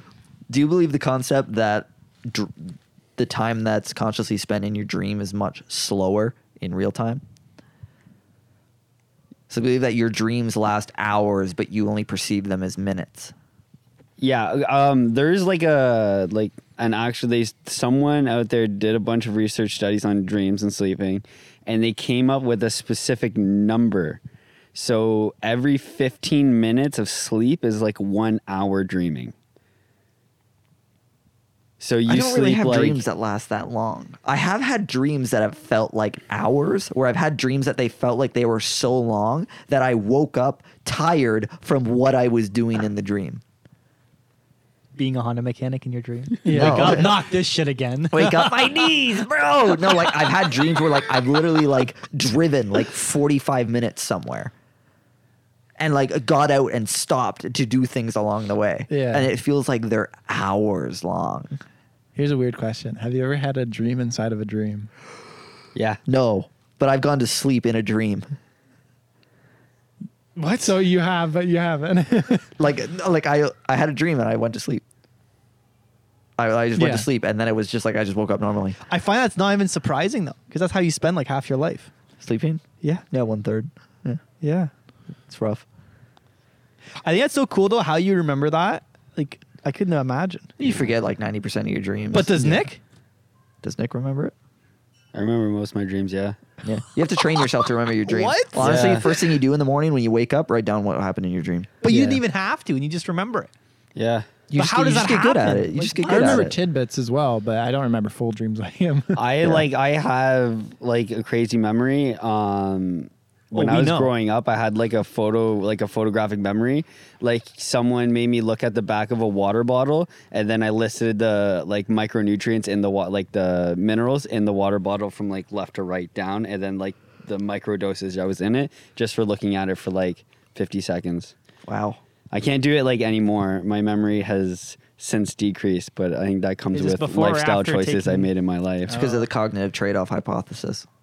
do you believe the concept that dr- the time that's consciously spent in your dream is much slower in real time. So believe that your dreams last hours, but you only perceive them as minutes. Yeah, um, there's like a like an actual they someone out there did a bunch of research studies on dreams and sleeping, and they came up with a specific number. So every 15 minutes of sleep is like one hour dreaming. So you I don't sleep really have like dreams that last that long. I have had dreams that have felt like hours, where I've had dreams that they felt like they were so long that I woke up tired from what I was doing in the dream. Being a Honda mechanic in your dream. Yeah. Like, No. "Oh, not this shit again. Wake up my knees, bro. No, like I've had dreams where like I've literally like driven like 45 minutes somewhere and like got out and stopped to do things along the way. Yeah. And it feels like they're hours long. Here's a weird question. Have you ever had a dream inside of a dream? yeah. No, but I've gone to sleep in a dream. What? So you have, but you haven't. Like no, like I I had a dream and I went to sleep. I, I just went Yeah. to sleep and then it was just like I just woke up normally. I find that's not even surprising though, because that's how you spend like half your life. Sleeping? Yeah. Yeah, one third. Yeah. Yeah. It's rough. I think that's so cool though how you remember that. Like I couldn't imagine. You forget like 90% of your dreams. But does Yeah. Nick? Does Nick remember it? I remember most of my dreams, yeah. Yeah. You have to train yourself to remember your dreams. What? Well, honestly, Yeah. first thing you do in the morning when you wake up, write down what happened in your dream. But you Yeah. didn't even have to, and you just remember it. Yeah. You But just, how you does just that get good at happen? it. You Like, just get I good at remember it. tidbits as well, but I don't remember full dreams like him. I like I have like a crazy memory. Um Well, when Oh, we I was know. growing up, I had like a photo, like a photographic memory. Like someone made me look at the back of a water bottle, and then I listed the like micronutrients in the water, like the minerals in the water bottle from like left to right down, and then like the micro dosage I was in it, just for looking at it for like 50 seconds. Wow. I can't do it like anymore. My memory has since decreased, but I think that comes Is this with before or lifestyle after choices I taking- made in my life. It's because of the cognitive trade off hypothesis.